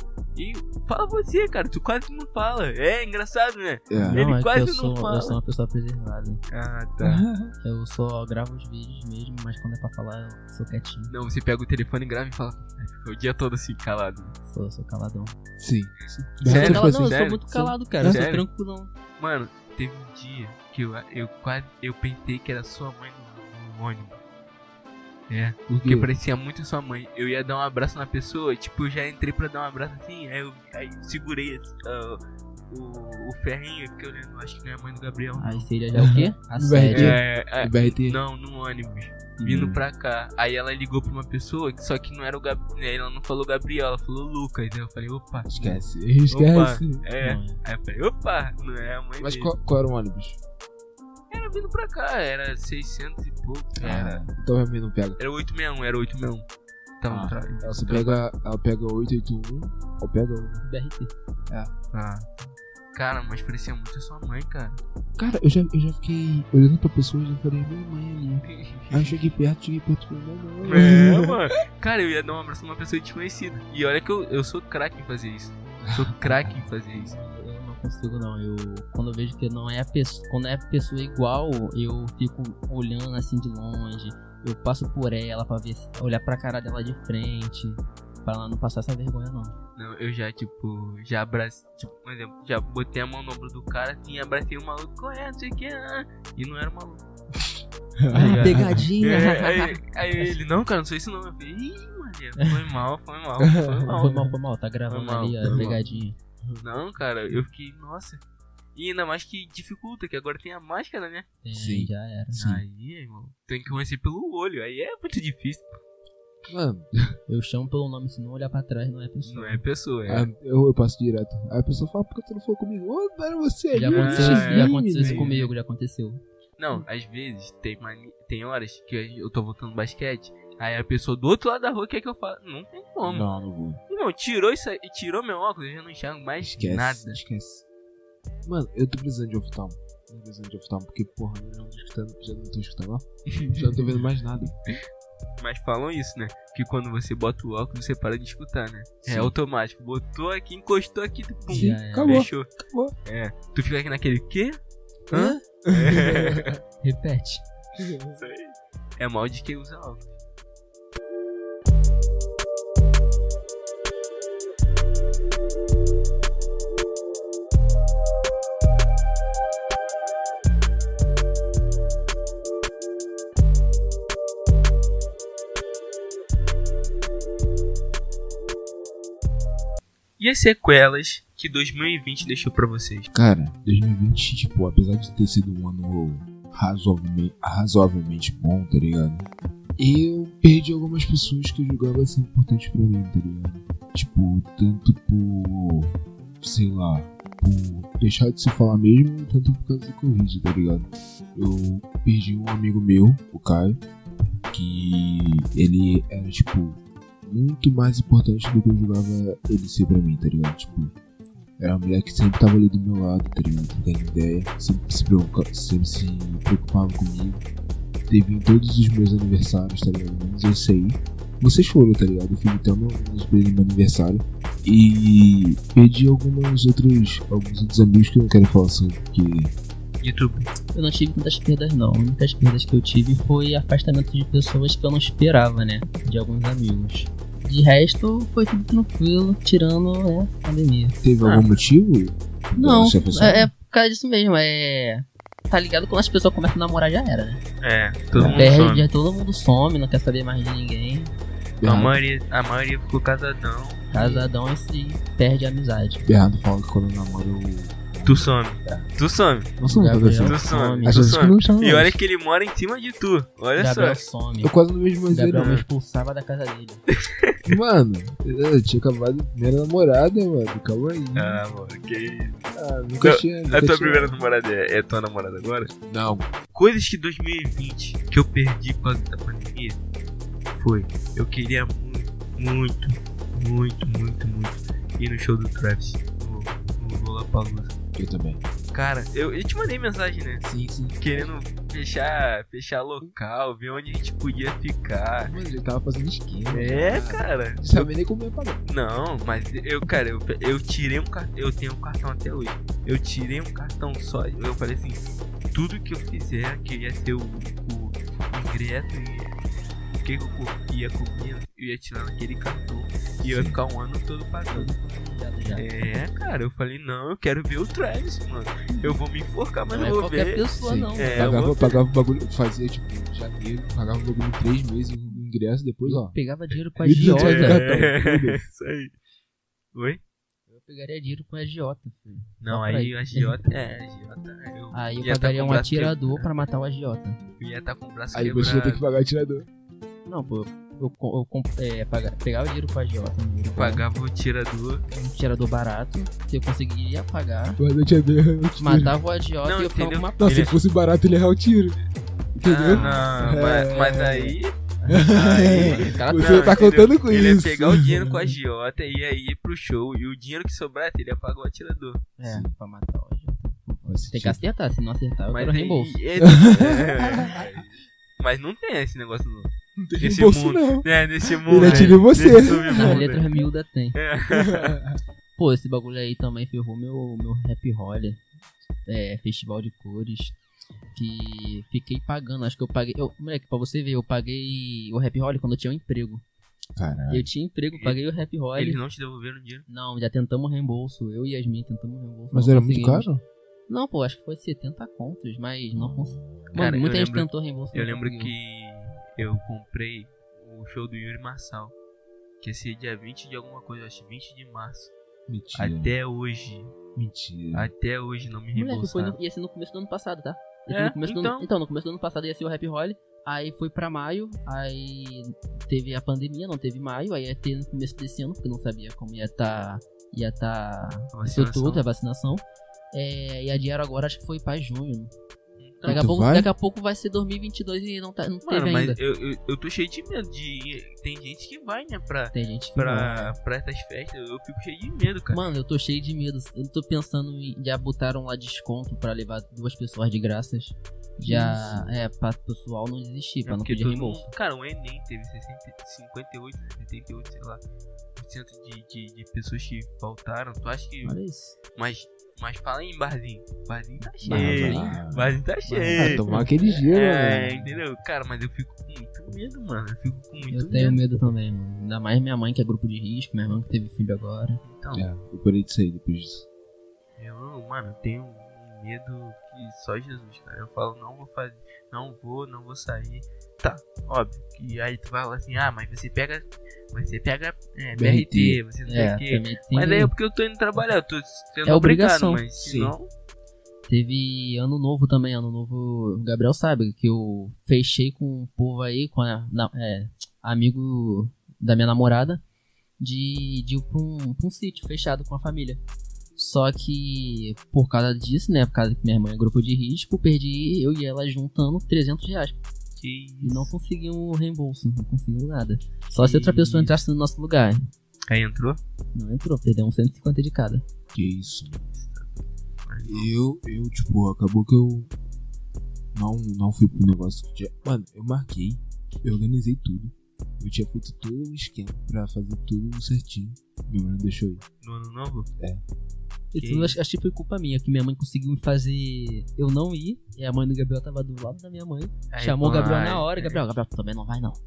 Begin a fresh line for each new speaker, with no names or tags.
E fala você, cara, tu quase não fala. É engraçado, né?
É.
Ele
Não, é que
quase
eu
não
sou,
fala.
eu sou uma pessoa preservada.
Ah,
Uhum.
Eu só gravo os vídeos mesmo, mas quando é pra falar, eu sou quietinho.
Não, você pega o telefone e grava e fala. Fica o dia todo assim, calado.
Sou, sou caladão.
Sim. tipo assim,
Sério?
Dá
Sério?
pra
Tipo assim,
fazer.
Não, não, eu sou
sério?
muito
Sou-
calado, cara. Eu sou
Sério?
tranquilão.
Mano, teve um dia que eu, eu quase. Eu pensei que era sua mãe no, no ônibus. É,
Por
porque
quê?
parecia muito sua mãe. Eu ia dar um abraço na pessoa, tipo, eu já entrei pra dar um abraço assim, aí eu, aí eu segurei ah, o, o ferrinho, porque eu lembro, acho que não é a mãe do Gabriel. não.
Ah, Aí seria já é o quê?
Verdade.
Assédio.
É, é,
O BRT?
não, no ônibus, vindo
Hum.
pra cá. Aí ela ligou pra uma pessoa, que só que não era o Gabriel. Ela não falou Gabriel, ela falou Lucas. Aí eu falei, opa.
Esquece, esquece.
É,
Não,
aí eu falei, opa, não é a mãe
Mas
dele.
qual, qual era o ônibus?
Era vindo pra cá, era 600 e pouco. Era,
Ah, então minha mãe não pega.
era 861, era 861. Tava
Ah,
atrás.
Ela só pega, ela pega 881, ou pega um. o...
BRT.
Ah. Cara, mas parecia muito a sua mãe, cara.
Cara, eu já, eu já fiquei olhando pra pessoa e já falei, minha mãe ali. Aí eu cheguei perto, cheguei perto, falei, não, não.
É, mano. Cara, eu ia dar um abraço numa pessoa desconhecida. E olha que eu, eu sou craque em fazer isso. Sou craque em fazer isso.
Eu não consigo não, eu quando eu vejo que não é a pessoa, quando é a pessoa igual, eu fico olhando assim de longe, eu passo por ela pra ver, se- olhar pra cara dela de frente, pra ela não passar essa vergonha não.
Não, eu já, tipo, já abracei. Tipo, por exemplo, já botei a mão no ombro do cara assim, abracei o maluco, correto, sei o que. ah", E não era o maluco.
Tá
Tá ligado?
pegadinha.
É, aí, aí ele, não, cara, não sou isso não. Eu falei, ih, mano, foi mal, foi mal, foi mal.
Foi mal, foi mal, tá gravando
Foi mal,
ali
foi
a
mal.
pegadinha.
Não, cara, eu fiquei, nossa. E ainda mais que dificulta, que agora tem a máscara, né?
É,
Sim.
já era.
Aí, irmão, tem que conhecer pelo olho, aí é muito difícil.
Mano,
Eu chamo pelo nome, se não olhar pra trás não é pessoa.
Não é pessoa, é.
ah, eu, eu passo direto. Aí a pessoa fala, por que tu não falou comigo? Ô, era você ali.
Já aconteceu,
é,
isso, já aconteceu
é.
isso comigo, já aconteceu.
Não, às vezes tem, mani- tem horas que eu tô voltando basquete, aí a pessoa do outro lado da rua quer que eu fale. Não tem como.
Não, não vou.
Irmão, tirou isso aí, tirou meu óculos, eu já não enxergo mais
Esquece.
nada.
Esquece. Mano, eu tô precisando de um oftalmo. Tô precisando de um oftalmo, porque, porra, eu não tô escutando. Já não tô escutando, ó. Já não tô vendo mais nada.
Mas falam isso, né? Que quando você bota o óculos, você para de escutar, né? É
Sim.
automático. Botou aqui, encostou aqui, tu pum,
Já era.
acabou.
fechou.
Acabou.
É. Tu fica aqui naquele quê? É.
Hã?
Repete.
Isso aí. É mal de quem usa óculos. E as sequelas que 2020 deixou pra vocês?
Cara, 2020, tipo, apesar de ter sido um ano razoavelmente, razoavelmente bom, tá ligado? Eu perdi algumas pessoas que eu julgava ser importantes pra mim, tá ligado? Tipo, tanto por. sei lá. Por deixar de se falar mesmo, tanto por causa do Covid, tá ligado? Eu perdi um amigo meu, o Caio, que ele era, tipo, muito mais importante do que eu julgava ele ser pra mim, tá ligado? Tipo, era uma mulher que sempre tava ali do meu lado, tá ligado? Trocando ideia, sempre se, preocupa, sempre se preocupava comigo. Teve em todos os meus aniversários, tá ligado? Menos esse aí. Vocês foram, tá ligado? Eu fiz até uma surpresa no meu aniversário. E perdi alguns outros, alguns outros amigos que eu não quero falar sobre, porque.
YouTube.
Eu não tive muitas perdas, não. As únicas perdas que eu tive foi afastamento de pessoas que eu não esperava, né? De alguns amigos. De resto, foi tudo tranquilo, tirando, né, a pandemia.
Teve
Ah.
algum motivo?
Não,
Você assim, "Ah, pensou?
é, é por causa disso mesmo, é... Tá ligado? Quando as pessoas começam a namorar, já era, né?
É, todo mundo
Perde,
some.
aí todo mundo some, não quer saber mais de ninguém.
A
Berrado,
maioria, a maioria ficou casadão.
Casadão e se perde a amizade.
Berrado fala que quando eu namoro eu.
Tu some. Tu some.
Não sou muito
Gabriel.
Tu
adolescente.
some.
Às
Tu
vezes que
some.
não chama
E olha
mais.
que ele mora em cima de tu. Olha
Gabriel
só.
some.
Eu quase não vejo mais ele, né?
Gabriel me
não.
expulsava da casa dele.
Mano, eu tinha acabado a primeira namorada, mano. Calma aí.
Ah, mano, que isso.
Ah, nunca
Não,
tinha. Nunca
A é tua
tinha.
primeira namorada é, é tua namorada agora?
Não.
Coisas que 2020 que eu perdi por causa da pandemia foi. Eu queria muito, muito, muito, muito, muito ir no show do Travis. No, no Lollapalooza.
Eu também.
Cara, eu, eu te mandei mensagem, né?
Sim, sim.
Querendo fechar, fechar local, ver onde a gente podia ficar.
Mano, ele tava fazendo esquema.
É, cara.
Não sabia nem como ia pagar.
Não, mas eu, cara, eu, eu tirei um cartão. Eu tenho um cartão até hoje. Eu tirei um cartão só. Eu falei assim: tudo que eu fizer, que ia ser o, o, o ingresso e o que, que eu co- ia comer, eu ia tirar naquele cartão. E eu ia ficar um ano todo pagando. É, cara, eu falei: não, eu quero ver o Travis, mano. Eu vou me enforcar, mas
Não
eu
é
vou
qualquer
ver.
pessoa, né?
Sim.
não.
É, eu
pagava,
vou-
pagava o bagulho, fazia tipo em janeiro, pagava o bagulho em três meses, o ingresso, depois, ó.
Pegava dinheiro com a
Me diz onde
agiota.
É, isso aí. Oi?
Eu pegaria dinheiro com a agiota. filho.
Não,
Só
aí
pra
o
ir.
agiota. É, agiota. Eu
Aí eu
ia tá
pagaria
com o
um
braço
atirador
quebrado.
pra matar o agiota.
Eu ia estar com o braço
Aí você
quebrado.
ia ter que pagar atirador.
Não, pô, eu, co- eu comp- é, paga- pegava dinheiro com a agiota. um dinheiro com
Pagava o tirador.
Um atirador barato, que eu conseguiria pagar.
Mas eu tinha ver.
Matava o agiota
Não,
e eu ficava
entendeu?
com uma p.
Nossa,
Ele-
se fosse barato, ele ia errar o tiro. Entendeu?
Ah, tá, não,
É.
mas, mas aí. aí
Esse cara
Você
não,
tá
entendeu?
contando com
ele
isso.
ia pegar o dinheiro com a agiota e ia ir pro show. E o dinheiro que sobrasse, ele ia pagar o atirador.
É, pra matar o agiota.
Faz
Tem que
sentido.
acertar, se não acertar, eu
mas
quero
aí-
reembolso.
é- é. Mas não tem esse negócio no.
Não tem
Nesse
bolso,
mundo.
não.
É, nesse mundo.
atira
né?
em você.
Nesse
Nas
submundo.
letras miúdas tem.
É.
Pô, esse bagulho aí também ferrou meu, meu rap roller. É, festival de cores. Que fiquei pagando, acho que eu paguei. Eu, moleque, pra você ver, eu paguei o rap roller quando eu tinha um emprego.
Caralho.
Eu tinha emprego, paguei o rap
Eles
roller.
Ah. não te devolveram o dinheiro.
Não, já tentamos reembolso. Eu e Yasmin tentamos reembolso.
Mas
não
era muito
conseguimos.
caro?
Não, pô, acho que foi 70 contos, mas não consegui. Mano,
Hum. Cara, eu
muita gente
lembro-
tentou reembolso.
Eu
não
lembro
conseguiu.
que eu comprei o show do Yuri Marçal. Que ia ser dia 20 de alguma coisa, acho 20 de março.
Mentira.
Até hoje.
Mentira.
Até hoje não me
Moleque, foi
reembolsaram.
no, ia ser no começo do ano passado, tá? Ia ser
É,
no começo do ano-
então.
então, no começo do ano passado ia ser o Rap Holly. Aí foi pra maio, aí teve a pandemia, não teve maio, aí ia ter no começo desse ano, porque não sabia como ia tá. ia tá.
A
Isso
vacinação.
é tudo, a vacinação. É, e adiaram agora, acho que foi pra junho. Daqui a,
Tu
pouco,
vai?
daqui a pouco vai ser 2022 e não, tá, não
Então, Mano,
teve
mas
ainda.
eu, eu, eu tô cheio de medo de. Tem gente que vai, né, pra,
Tem gente que não.
pra, pra essas festas. Eu fico cheio de medo, cara.
Mano, eu tô cheio de medo. Eu tô pensando em. Já botaram lá desconto pra levar duas pessoas de graças. Já. É, pra pessoal não desistir,
É
pra não
porque
pedir
todo
reembolso.
mundo- Cara, o Enem teve 60, 58, 78, sei lá, por cento de, de, de pessoas que faltaram. Tu acha que.
Olha isso.
Mas, mas fala em barzinho. Barzinho tá cheio.
Ah, vai.
Barzinho tá
Ah,
cheio.
tomar aquele gelo,
É,
né?
entendeu? Cara, mas eu fico com muito medo, mano. Eu fico com muito
Eu tenho
medo.
medo também, mano. Ainda mais minha mãe, que é grupo de risco, minha irmã que teve filho agora.
Então,
É, eu parei de sair depois disso.
eu, mano, eu tenho um medo que só Jesus, cara. Eu falo, não vou fazer, não vou, não vou sair. Tá, óbvio. E aí tu fala assim, ah, mas você pega. Você pega é, BRT, você não sei o quê.
também tem.
Mas aí é porque eu tô indo trabalhar, eu tô sendo
É
obrigado,
obrigação.
mas se
Sim.
não.
Teve ano novo também, ano novo. O Gabriel sabe que eu fechei com um povo aí, com a, na- é, amigo da minha namorada, de, de ir pra um, pra um sítio fechado com a família. Só que por causa disso, né? Por causa que minha irmã é grupo de risco, perdi eu e ela juntando 300 reais.
Que
E não
isso.
consegui um reembolso, não conseguimos nada. Só se outra
Que
pessoa entrasse no nosso lugar.
Aí entrou?
Não entrou, perdeu uns 150 de cada.
Que isso. Eu, eu, tipo, acabou que eu não, não fui pro negócio que tinha. Mano, eu marquei, eu organizei tudo. Eu tinha feito todo o esquema pra fazer tudo certinho. Minha mãe não deixou eu ir.
No ano novo?
E
Que
tudo,
isso.
acho, acho que foi culpa minha, que minha mãe conseguiu me fazer eu não ir. E a mãe do Gabriel tava do lado da minha mãe.
Aí,
chamou o Gabriel na
vai.
hora. Gabriel, Gabriel, tu também não vai não.